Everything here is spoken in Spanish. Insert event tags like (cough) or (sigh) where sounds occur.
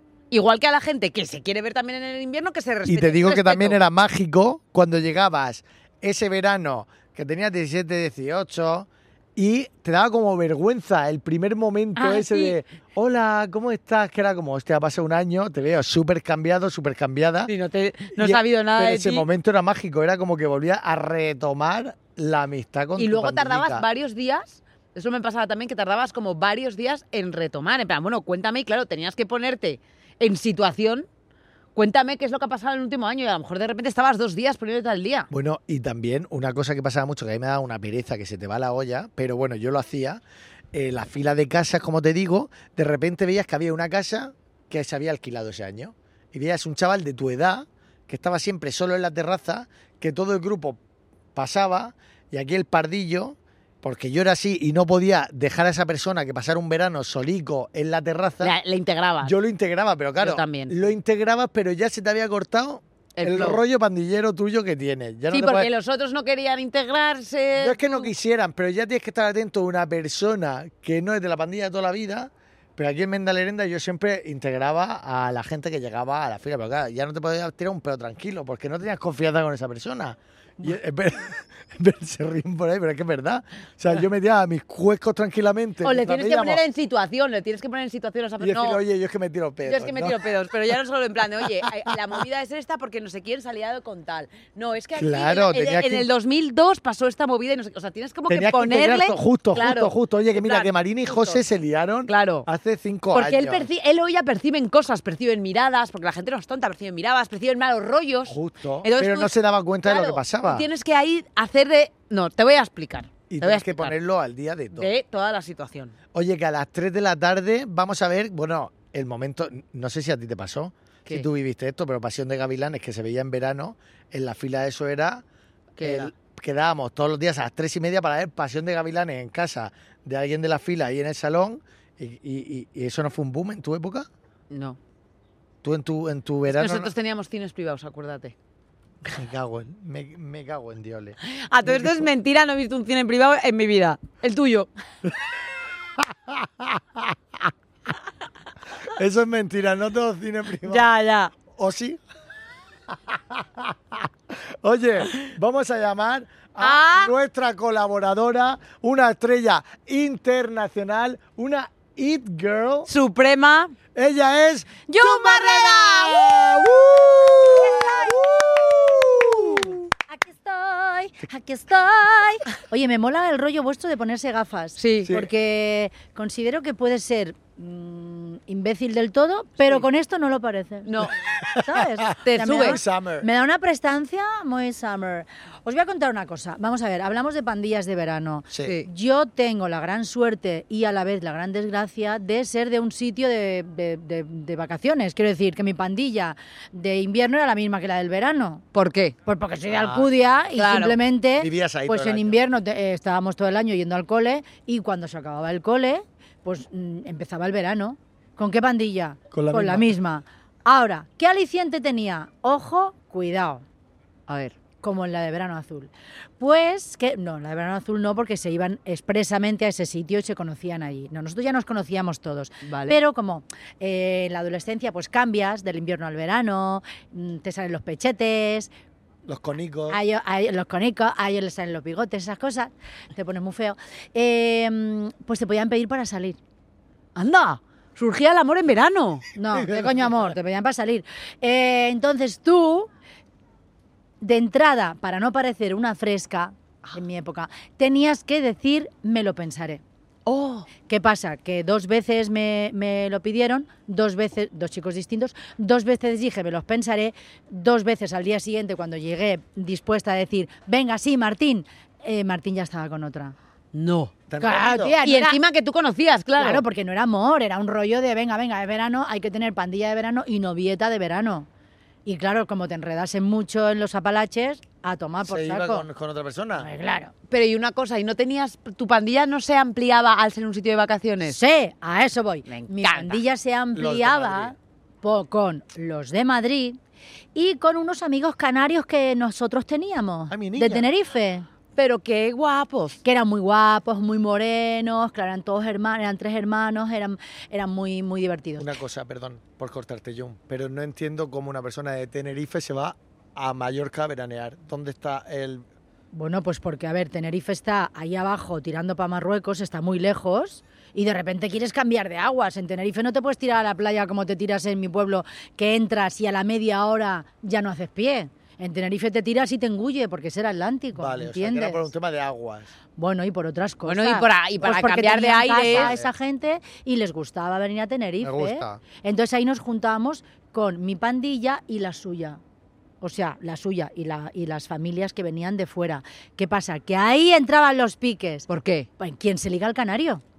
Igual que a la gente que se quiere ver también en el invierno, que se respete. Y te digo que Pues Respeto. también era mágico cuando llegabas ese verano que tenías 17, 18 y te daba como vergüenza el primer momento Ah, ese sí. de hola, ¿cómo estás? Que era como, hostia, pasa un año, te veo súper cambiado, súper cambiada. Sí, no, te- no he Y- sabido nada pero de ese ti. momento era mágico, era como que volvías a retomar la amistad con y tu luego tardabas pandillita. varios días. Eso me pasaba también que tardabas como varios días en retomar. En plan, bueno, cuéntame, y claro, tenías que ponerte en situación. Cuéntame qué es lo que ha pasado en el último año. Y a lo mejor de repente estabas dos días poniéndote al día. Bueno, y también una cosa que pasaba mucho, que a mí me daba una pereza, que se te va la olla, pero bueno, yo lo hacía. eh, la fila de casas, como te digo, de repente veías que había una casa que se había alquilado ese año. Y veías un chaval de tu edad, que estaba siempre solo en la terraza, que todo el grupo pasaba, y aquí el pardillo, porque yo era así y no podía dejar a esa persona que pasara un verano solico en la terraza, La, la integrabas. yo lo integraba, pero claro, Yo también. lo integrabas, pero ya se te había cortado el, flow. rollo pandillero tuyo que tienes. Ya no sí, te porque puedes- los otros no querían integrarse. no es que no tú- quisieran, pero ya tienes que estar atento a una persona que no es de la pandilla de toda la vida. Pero aquí en Mendalerenda yo siempre integraba a la gente que llegaba a la fila. Pero claro, ya no te podías tirar un pedo tranquilo porque no tenías confianza con esa persona. Y es ver- (laughs) ver- se ríen por ahí, pero es que es verdad. O sea, yo metía a mis cuescos tranquilamente. O le mientras tienes que veíamos, poner en situación, le tienes que poner en situación a esa Y decir, persona. No, oye, yo es que me tiro pedo. Yo es que me tiro pedos, pero ya no solo en plan de, oye, eh, la movida es esta porque no sé quién se ha liado con tal. No, es que aquí Claro, en, en- tenías en que- el 2002 pasó esta movida y no sé qué. O sea, tienes como que Tenías ponerle... integrar to- justo, Claro, justo, justo. Oye, que en mira, plan, que Marina y justo. José se liaron Claro. hace cinco Porque él, años. perci- él o ella perciben cosas, perciben miradas, porque la gente no es tonta, perciben miradas, perciben malos rollos. Justo. Entonces pero tú- no se daba cuenta de lo claro, que pasaba. tú Tienes que ahí hacer de... No, te voy a explicar. Y te voy a tienes que explicar ponerlo al día de todo. De toda la situación. Oye, que a las 3 de la tarde vamos a ver, bueno, el momento, no sé si a ti te pasó, ¿Qué? si tú viviste esto, pero Pasión de Gavilanes que se veía en verano, en la fila eso era, ¿Qué el- era? quedábamos todos los días a las 3 y media para ver Pasión de Gavilanes en casa de alguien de la fila ahí en el salón. Y, y- y- y eso no fue un boom en tu época? No. ¿Tú en tu, en tu verano? no- Nosotros teníamos cines privados, acuérdate. (laughs) Me cago en, me, me cago en Diole. A Ah, todo esto es mentira, no he visto un cine privado en mi vida. El tuyo. Eso es mentira, no todo cine privado. Ya, ya. ¿O sí? (laughs) Oye, vamos a llamar a A- nuestra colaboradora, una estrella internacional, una It Girl. Suprema. Ella es. ¡Jun Barrera! ¡Uh! Aquí estoy, aquí estoy. Oye, me mola el rollo vuestro de ponerse gafas. Sí. Sí. Porque considero que puede ser mm, imbécil del todo, pero con esto no lo parece. No. ¿Sabes? (laughs) Te O sea, sube. Me da, Muy summer. me da una prestancia muy summer. Os voy a contar una cosa. Vamos a ver, hablamos de pandillas de verano. Sí. Sí. Yo tengo la gran suerte y a la vez la gran desgracia de ser de un sitio de, de- de- de vacaciones. Quiero decir que mi pandilla de invierno era la misma que la del verano. ¿Por qué? Pues porque soy de Ah, Alcudia y claro. simplemente Vivías ahí pues todo el en año. invierno te- eh, estábamos todo el año yendo al cole y cuando se acababa el cole, pues mm, empezaba el verano. ¿Con qué pandilla? Con la misma. Ahora, ¿qué aliciente tenía? Ojo, cuidado, A ver. como en la de verano azul. Pues que no, en la de verano azul no porque se iban expresamente a ese sitio y se conocían allí. No, nosotros ya nos conocíamos todos. Vale. Pero como eh, en la adolescencia pues cambias del invierno al verano, mm, te salen los pechetes, Los Oh. conicos. a ellos- a ellos- los conicos, a ellos les salen los bigotes, esas cosas, te pones muy feo. Eh, pues te podían pedir para salir. ¡Anda! Surgía el amor en verano. No, qué coño amor, te pedían para salir. Eh, entonces tú, de entrada, para no parecer una fresca, en mi época, tenías que decir, me lo pensaré. ¡Oh! ¿Qué pasa? Que dos veces me, me lo pidieron, dos veces, dos chicos distintos, dos veces dije, me los pensaré, dos veces al día siguiente cuando llegué dispuesta a decir, venga, sí, Martín, eh, Martín ya estaba con otra. No. Tan Claro, rápido. tía, Y no era- encima que tú conocías, claro. Claro. porque no era amor, era un rollo de, venga, venga, es verano, hay que tener pandilla de verano y novieta de verano. Y claro, como te enredasen mucho en los apalaches, a tomar por se iba saco. con, con otra persona. Pues claro. Pero y una cosa, ¿y no tenías. tu pandilla no se ampliaba al ser un sitio de vacaciones? Sí, a eso voy. Me Mi encanta. pandilla se de ampliaba Madrid. po- con los de Madrid y con unos amigos canarios que nosotros teníamos Ah, mi niña. de Tenerife. Pero qué guapos. que eran muy guapos, muy morenos, claro, eran todos hermanos, eran tres hermanos, eran, eran muy, muy divertidos. Una cosa, perdón por cortarte, Jun, pero no entiendo cómo una persona de Tenerife se va a Mallorca a veranear. ¿Dónde está el...? Bueno, pues porque, a ver, Tenerife está ahí abajo tirando para Marruecos, está muy lejos. Y de repente quieres cambiar de aguas. En Tenerife no te puedes tirar a la playa como te tiras en mi pueblo, que entras y a la media hora ya no haces pie. En Tenerife te tiras y te engulle porque es el Atlántico. Vale, o sea, que ¿entiendes? era por un tema de aguas. Bueno, y por otras cosas. Pues Bueno, y para- y para porque cambiar de tenían aire. casa a esa gente y les gustaba venir a Tenerife. Me gusta. Entonces ahí nos juntábamos con mi pandilla y la suya. O sea, la suya y, la, y las familias que venían de fuera. ¿Qué pasa? Que ahí entraban los piques. ¿Por qué? Pues, ¿Quién se liga al canario?